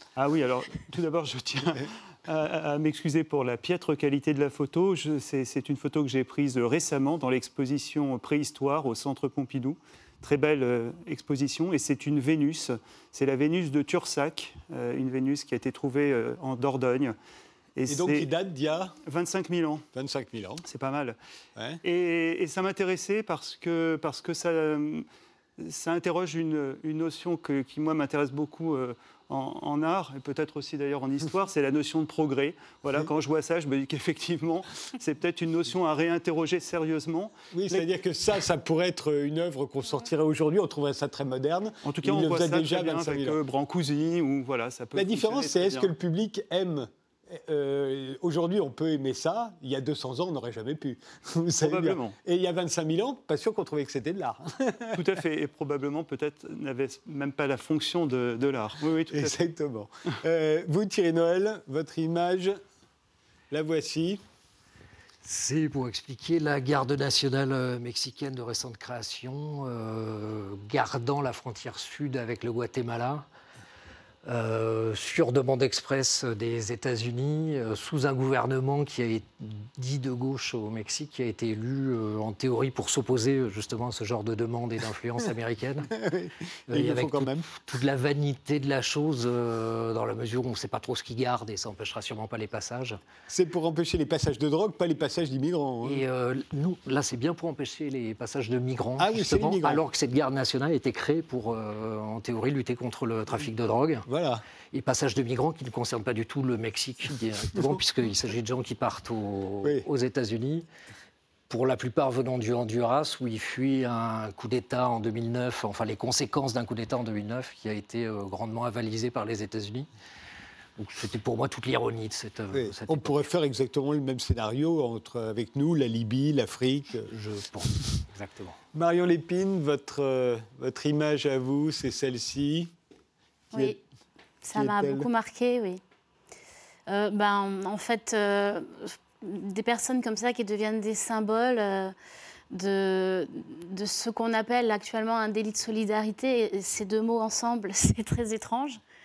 Ah oui, alors tout d'abord, je tiens à, m'excuser pour la piètre qualité de la photo. C'est une photo que j'ai prise récemment dans l'exposition Préhistoire au Centre Pompidou. Très belle euh, exposition et c'est une Vénus. C'est la Vénus de Tursac, euh, une Vénus qui a été trouvée euh, en Dordogne. Et, donc qui date d'il y a 25 000 ans. 25 000 ans. C'est pas mal. Et, ça m'intéressait parce que, parce que ça, ça interroge une, une notion que, qui, moi, m'intéresse beaucoup en, art, et peut-être aussi d'ailleurs en histoire, c'est la notion de progrès. Voilà, quand je vois ça, je me dis qu'effectivement, c'est peut-être une notion à réinterroger sérieusement. Oui, c'est-à-dire que ça, ça pourrait être une œuvre qu'on sortirait aujourd'hui, on trouverait ça très moderne. En tout cas, on voit ça déjà bien avec euh, Brancusi, ou voilà, ça peut La différence, c'est est-ce que le public aime euh, aujourd'hui, on peut aimer ça. Il y a 200 ans, on n'aurait jamais pu. probablement. Et il y a 25 000 ans, pas sûr qu'on trouvait que c'était de l'art. tout à fait. Et probablement, peut-être, n'avait même pas la fonction de, l'art. Oui, oui, tout Exactement. à fait. Euh, vous, Thierry Noël, votre image, la voici. C'est pour expliquer la garde nationale euh, mexicaine de récente création, gardant la frontière sud avec le Guatemala. Euh, sur demande express des États-Unis, euh, sous un gouvernement qui a été dit de gauche au Mexique, qui a été élu euh, en théorie pour s'opposer justement à ce genre de demande et d'influence américaine. il avec quand même. toute la vanité de la chose, dans la mesure où on ne sait pas trop ce qu'ils gardent et ça n'empêchera sûrement pas les passages. C'est pour empêcher les passages de drogue, pas les passages d'immigrants. Hein. Et nous, là, c'est bien pour empêcher les passages de migrants, ah, justement, alors que cette garde nationale a été créée pour, en théorie, lutter contre le trafic de drogue. Voilà. Et passage de migrants qui ne concernent pas du tout le Mexique directement, puisqu'il s'agit de gens qui partent aux États-Unis pour la plupart venant du Honduras, où ils fuient un coup d'État en 2009, enfin les conséquences d'un coup d'État en 2009 qui a été euh, grandement avalisé par les États-Unis. Donc c'était pour moi toute l'ironie de cette. Oui. On pourrait faire exactement le même scénario entre, avec nous, la Libye, l'Afrique. Je pense, exactement. Marion Lépine, votre, euh, votre image à vous, c'est celle-ci. Oui. Ça m'a beaucoup marqué, oui. Euh, ben, en fait, euh, des personnes comme ça qui deviennent des symboles euh, de, de, ce qu'on appelle actuellement un délit de solidarité. ces deux mots ensemble, c'est très étrange.